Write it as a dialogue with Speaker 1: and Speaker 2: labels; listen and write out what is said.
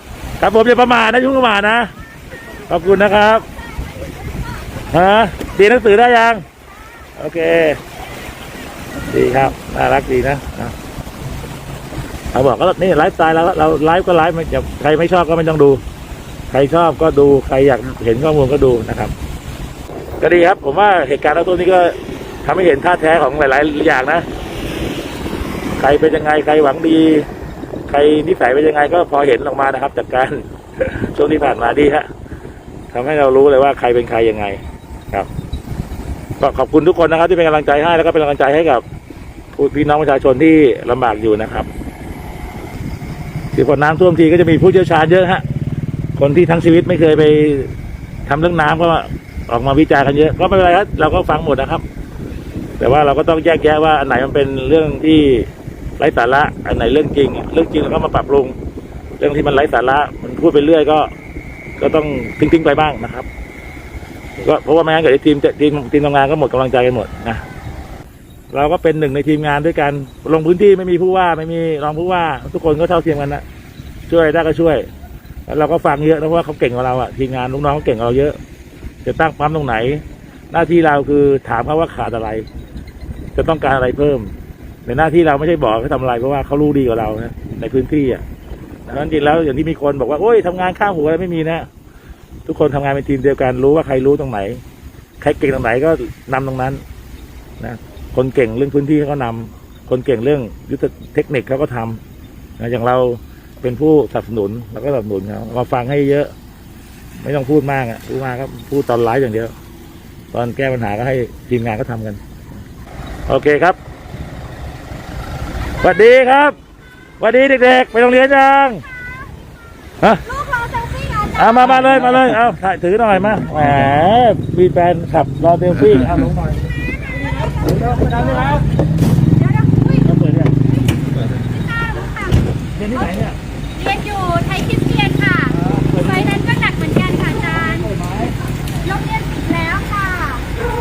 Speaker 1: ครับผมอย่าประมาทนะยุ่งประมาทนะ ขอบคุณนะครับฮะดีหนังสือได้ยัง โอเค ดีครับ น่ารักดีนะเขาบอกก็นี่ไลฟ์สไตล์เราเราไลฟ์ก็ไลฟ์ไม่ใครไม่ชอบก็ไม่ต้องดู ใครชอบก็ดูใครอยากเห็นข้อมูลก็ดูนะครับ ก็ดีครับ ผมว่าเหตุการณ์ต้นนี้ก็ทำให้เห็นท่าแท้ของหลาย ๆ อย่างนะ ใครเป็นยังไงใครหวังดี ใครนิสัยเป็นยังไงก็พอเห็นออกมานะครับ จากการช่วงที่ผ่านมาดีฮะทำให้เรารู้เลยว่าใครเป็นใครยังไงครับก็ขอบคุณทุกคนนะครับ ที่เป็นกำลังใจให้แล้วก็เป็นกำลังใจให้กับพี่น้องประชาชนที่ลำบากอยู่นะครับที่พอน้ำท่วมทีก็จะมีผู้เชี่ยวชาญเยอะฮะคนที่ทั้งชีวิตไม่เคยไปทำเรื่องน้ำก็ออกมาวิจารณ์กันเยอะก็ไม่เป็นไรครับเราก็ฟังหมดนะครับ แต่ว่าเราก็ต้องแยกแยะว่าอันไหนมันเป็นเรื่องที่ ไร้สาระอันไหนเรื่องจริง เรื่องจริงเราก็มาปรับปรุง เรื่องที่มันไร้สาระมันพูดไปเรื่อยก็ ก็ต้องทิ้งๆไปบ้างนะครับ ก็เพราะว่าไม่งั้นเกิดทีมทีมทีมทำงานก็หมดกำลังใจกันหมดนะเราก็เป็นหนึ่งในทีมงานด้วยกันลงพื้นที่ไม่มีผู้ว่าไม่มีรองผู้ว่า ทุกคนก็เท่าเทียมกันนะช่วยได้ก็ช่วยแล้วเราก็ฟังเยอะนะเพราะว่าเขาเก่งกว่าเราอะทีมงานลูกน้องเขาเก่งกว่าเราเยอะ จะตั้งปั๊มตรงไหน หน้าที่เราคือถามเขาว่าขาดอะไร จะต้องการอะไรเพิ่ม ในหน้าที่เราไม่ใช่บอกเขาทำอะไรเพราะว่าเขารู้ดีกว่าเรานะในพื้นที่อะดังนั้นจริงแล้วอย่างที่มีคนบอกว่าโอ้ยทำงานข้างหัวอะไรไม่มีนะทุกคนทำงานเป็นทีมเดียวกันรู้ว่าใครรู้ตรงไหน ใครเก่งตรงไหนก็นำตรงนั้นนะคนเก่งเรื่องพื้นที่เขาก็นำคนเก่งเรื่องยุทธเทคนิคเขาก็ทำนะอย่างเราเป็นผู้สนับสนุนเราก็สนับสนุนเขามาฟังให้เยอะ ไม่ต้องพูดมากอะพูดมากก็พูดตอนไลฟ์อย่างเดียว ตอนแก้ปัญหาก็ให้ทีมงานก็ทำกัน โอเคครับ สวัสดีครับสวัสดีเด็กๆ ไปโรงเรียนยังฮะ
Speaker 2: ลูกเราเซลฟี่กัน
Speaker 1: เอามามาเลยมาเลยเอาถ่ายถือหน่อยมาแหมมีแฟนขับรอเซลฟี่เอาลงหน่อยเดี๋ยวไปทางนี้แล้ว
Speaker 2: เดี๋ยวนะอุ้ย
Speaker 1: เอาเปิดเนี่ย
Speaker 2: ตาลูกค่ะ
Speaker 1: เรียนที่ไหนเนี่ย
Speaker 2: เรียนอยู่ไทยคริสเตียนค่ะไฟนั้นก็หนักเหมือนกันค่ะอาจารย์โรงเรียนปิดแล้วค่ะ